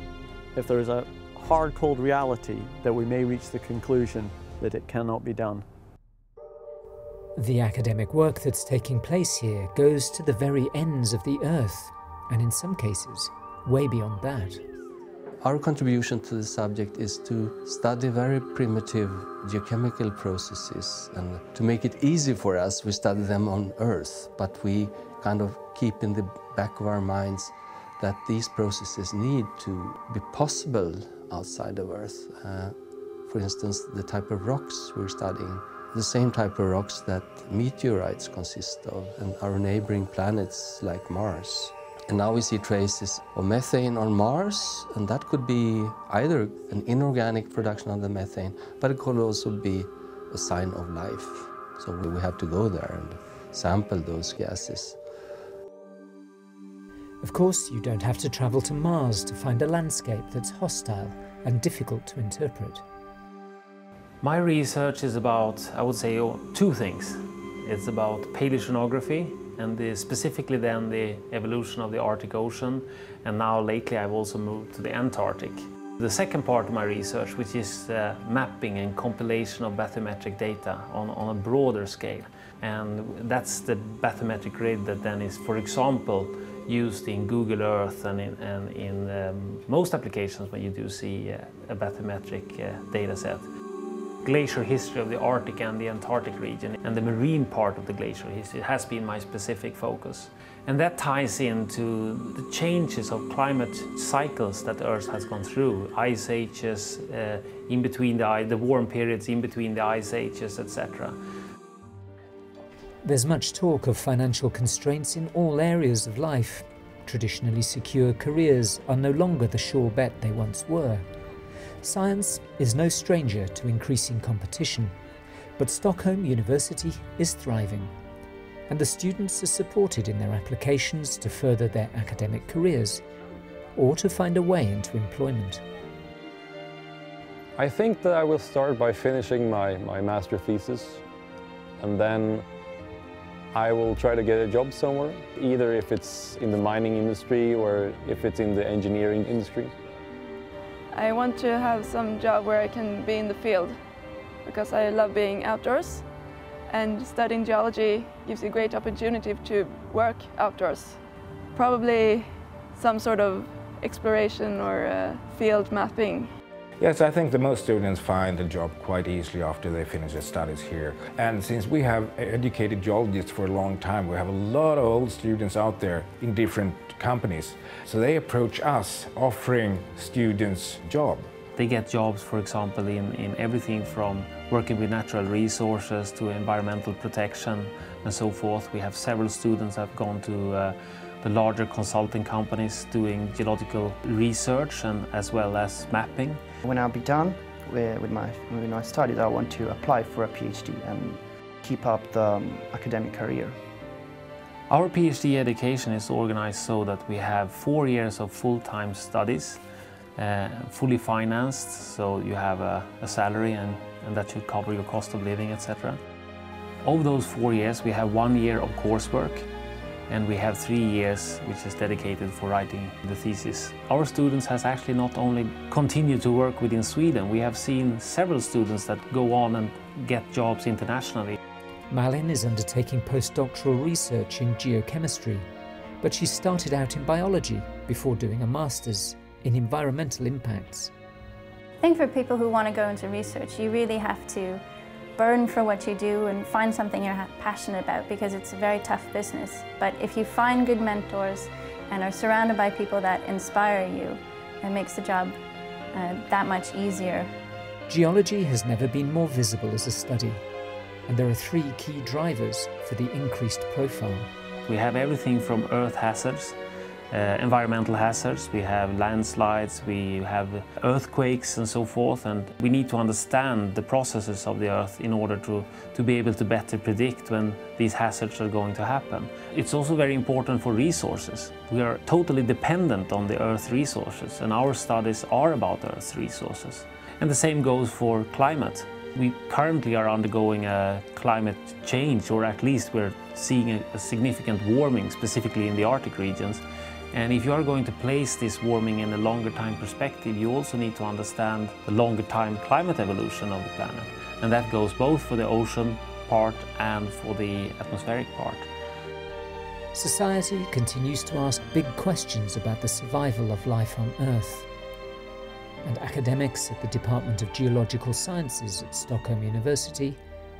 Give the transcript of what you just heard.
if there is a hard cold reality that we may reach the conclusion that it cannot be done. The academic work that's taking place here goes to the very ends of the Earth, and in some cases, way beyond that. Our contribution to the subject is to study very primitive geochemical processes and to make it easy for us, we study them on Earth, but we kind of keep in the back of our minds that these processes need to be possible outside of Earth. Uh, for instance, the type of rocks we're studying the same type of rocks that meteorites consist of and our neighboring planets like Mars. And now we see traces of methane on Mars, and that could be either an inorganic production of the methane, but it could also be a sign of life. So we have to go there and sample those gases. Of course, you don't have to travel to Mars to find a landscape that's hostile and difficult to interpret. My research is about, I would say, two things. It's about paleoceanography and the, specifically then the evolution of the Arctic Ocean and now lately I've also moved to the Antarctic. The second part of my research, which is uh, mapping and compilation of bathymetric data on, on a broader scale. And that's the bathymetric grid that then is, for example, used in Google Earth and in, and in um, most applications when you do see uh, a bathymetric uh, data set. Glacier history of the Arctic and the Antarctic region and the marine part of the glacial history has been my specific focus. And that ties into the changes of climate cycles that Earth has gone through, ice ages, uh, in between the, the warm periods, in between the ice ages, etc. There's much talk of financial constraints in all areas of life. Traditionally secure careers are no longer the sure bet they once were. Science is no stranger to increasing competition, but Stockholm University is thriving, and the students are supported in their applications to further their academic careers or to find a way into employment. I think that I will start by finishing my, my master thesis and then I will try to get a job somewhere, either if it's in the mining industry or if it's in the engineering industry. I want to have some job where I can be in the field because I love being outdoors and studying geology gives you a great opportunity to work outdoors. Probably some sort of exploration or uh, field mapping. Yes, I think the most students find a job quite easily after they finish their studies here. And since we have educated geologists for a long time, we have a lot of old students out there in different companies. So they approach us offering students job. They get jobs, for example, in, in everything from working with natural resources to environmental protection and so forth. We have several students that have gone to uh, the larger consulting companies doing geological research and as well as mapping. When I'll be done with my, with my studies, I want to apply for a PhD and keep up the um, academic career. Our PhD education is organized so that we have four years of full-time studies, uh, fully financed, so you have a, a salary and, and that should cover your cost of living, etc. Over those four years, we have one year of coursework and we have three years which is dedicated for writing the thesis. Our students has actually not only continued to work within Sweden, we have seen several students that go on and get jobs internationally. Malin is undertaking postdoctoral research in geochemistry, but she started out in biology before doing a master's in environmental impacts. I think for people who want to go into research, you really have to burn for what you do and find something you're passionate about because it's a very tough business. But if you find good mentors and are surrounded by people that inspire you, it makes the job uh, that much easier. Geology has never been more visible as a study and there are three key drivers for the increased profile. We have everything from earth hazards, uh, environmental hazards, we have landslides, we have earthquakes and so forth and we need to understand the processes of the earth in order to, to be able to better predict when these hazards are going to happen. It's also very important for resources. We are totally dependent on the earth resources and our studies are about earth resources. And the same goes for climate. We currently are undergoing a climate change, or at least we're seeing a, a, significant warming, specifically in the Arctic regions. And if you are going to place this warming in a longer time perspective, you also need to understand the longer time climate evolution of the planet. And that goes both for the ocean part and for the atmospheric part. Society continues to ask big questions about the survival of life on Earth and academics at the Department of Geological Sciences at Stockholm University